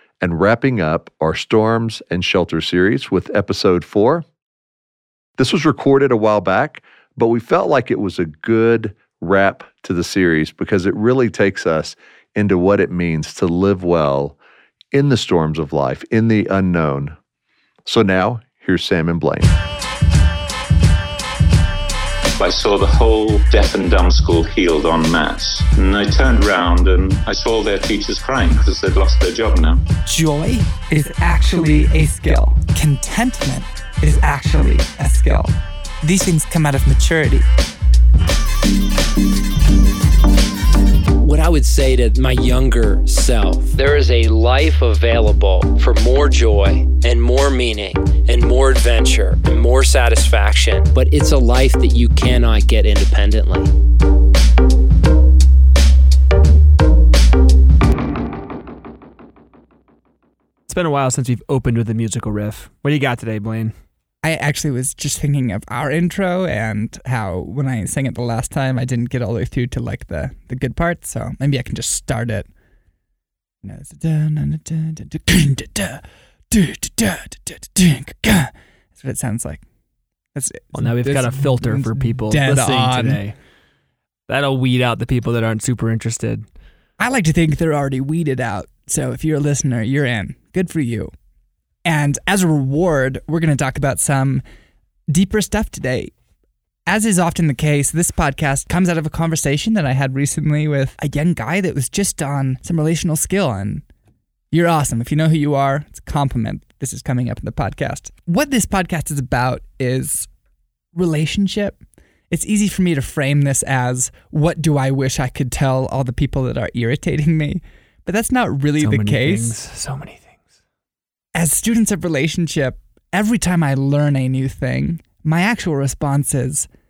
and wrapping up our Storms and Shelter series with episode four. This was recorded a while back, but we felt like it was a good wrap to the series because it really takes us into what it means to live well in the storms of life, in the unknown. So now, here's Sam and Blaine. I saw the whole deaf and dumb school healed en masse. And I turned around and I saw their teachers crying because they'd lost their job now. Joy is actually a skill. Contentment is actually a skill. These things come out of maturity. what I would say to my younger self there is a life available for more joy and more meaning and more adventure and more satisfaction, but it's a life that you cannot get independently. It's been a while since we've opened with a musical riff. What do you got today, Blaine? I actually was just thinking of our intro and how when I sang it the last time, I didn't get all the way through to like the the good part. So maybe I can just start it. That's what it sounds like. That's well, now we've got a filter for people dead listening on. today. That'll weed out the people that aren't super interested. I like to think they're already weeded out. So if you're a listener, you're in. Good for you. And as a reward, we're going to talk about some deeper stuff today. As is often the case, this podcast comes out of a conversation that I had recently with a young guy that was just on some relational skill. And you're awesome. If you know who you are, it's a compliment. This is coming up in the podcast. What this podcast is about is relationship. It's easy for me to frame this as what do I wish I could tell all the people that are irritating me? But that's not really so the case Things, so many things. as students of relationship, every time I learn a new thing, my actual response is,